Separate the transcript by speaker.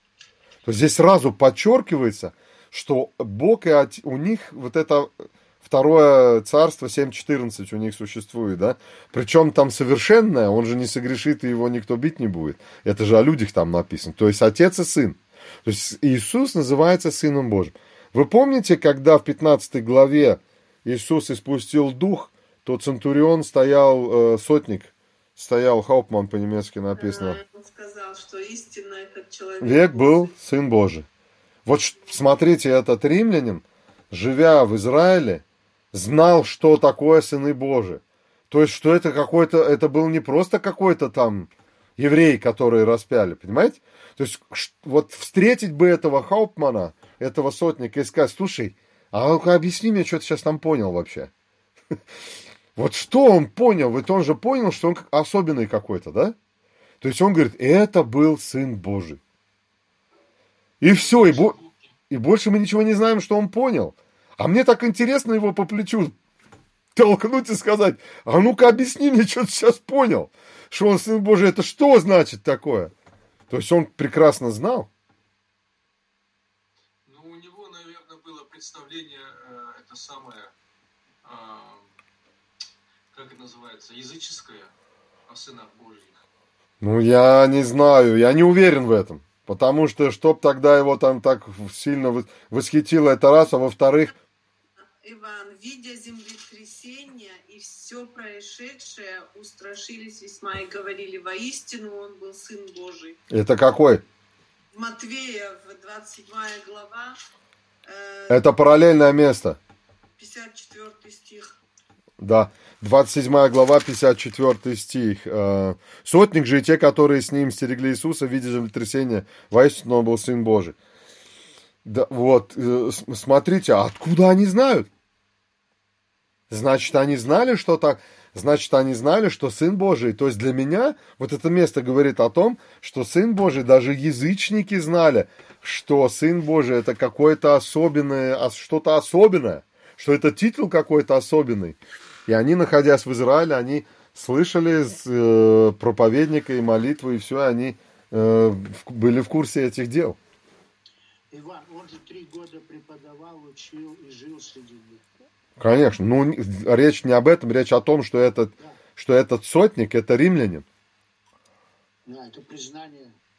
Speaker 1: То есть здесь сразу подчеркивается, что Бог и у них вот это второе царство 7.14 у них существует, да? Причем там совершенное, он же не согрешит, и его никто бить не будет. Это же о людях там написано. То есть отец и сын. То есть Иисус называется Сыном Божьим. Вы помните, когда в 15 главе Иисус испустил дух, то Центурион стоял, э, сотник, стоял, Хаупман по-немецки написано.
Speaker 2: он сказал, что истинно этот человек
Speaker 1: Век был Сын Божий. Вот смотрите, этот римлянин, живя в Израиле, знал, что такое сыны Божии. То есть, что это какой-то, это был не просто какой-то там еврей, который распяли, понимаете? То есть, вот встретить бы этого Хауптмана, этого сотника, и сказать, слушай, а ну-ка объясни мне, что ты сейчас там понял вообще. Вот что он понял? Ведь он же понял, что он особенный какой-то, да? То есть он говорит, это был Сын Божий. И все, и, бо... и больше мы ничего не знаем, что он понял. А мне так интересно его по плечу толкнуть и сказать, а ну-ка объясни мне, что ты сейчас понял, что он Сын Божий, это что значит такое? То есть он прекрасно знал.
Speaker 3: Ну, у него, наверное, было представление, э, это самое, э, как это называется, языческое о сынах Божьих.
Speaker 1: Ну, я не знаю, я не уверен в этом. Потому что, чтоб тогда его там так сильно восхитило, это раз, а во-вторых,
Speaker 2: Иван, видя землетрясение и все происшедшее, устрашились весьма и говорили, воистину он был Сын Божий.
Speaker 1: Это какой?
Speaker 2: В Матвея, в 27 глава.
Speaker 1: Это параллельное место.
Speaker 2: 54 стих.
Speaker 1: Да, 27 глава, 54 стих. Э, Сотник же и те, которые с ним стерегли Иисуса, видя землетрясение, воистину он был Сын Божий. Да, вот, э, смотрите, а откуда они знают? Значит, они знали, что так, значит, они знали, что Сын Божий. То есть для меня вот это место говорит о том, что Сын Божий, даже язычники знали, что Сын Божий это какое-то особенное, что-то особенное, что это титул какой-то особенный. И они, находясь в Израиле, они слышали э, проповедника и молитву, и все, они э, были в курсе этих дел.
Speaker 4: Иван, он же три года преподавал, учил и жил среди них.
Speaker 1: Конечно. Ну, речь не об этом, речь о том, что этот, да. что этот сотник, это римлянин.
Speaker 4: Да, это признание.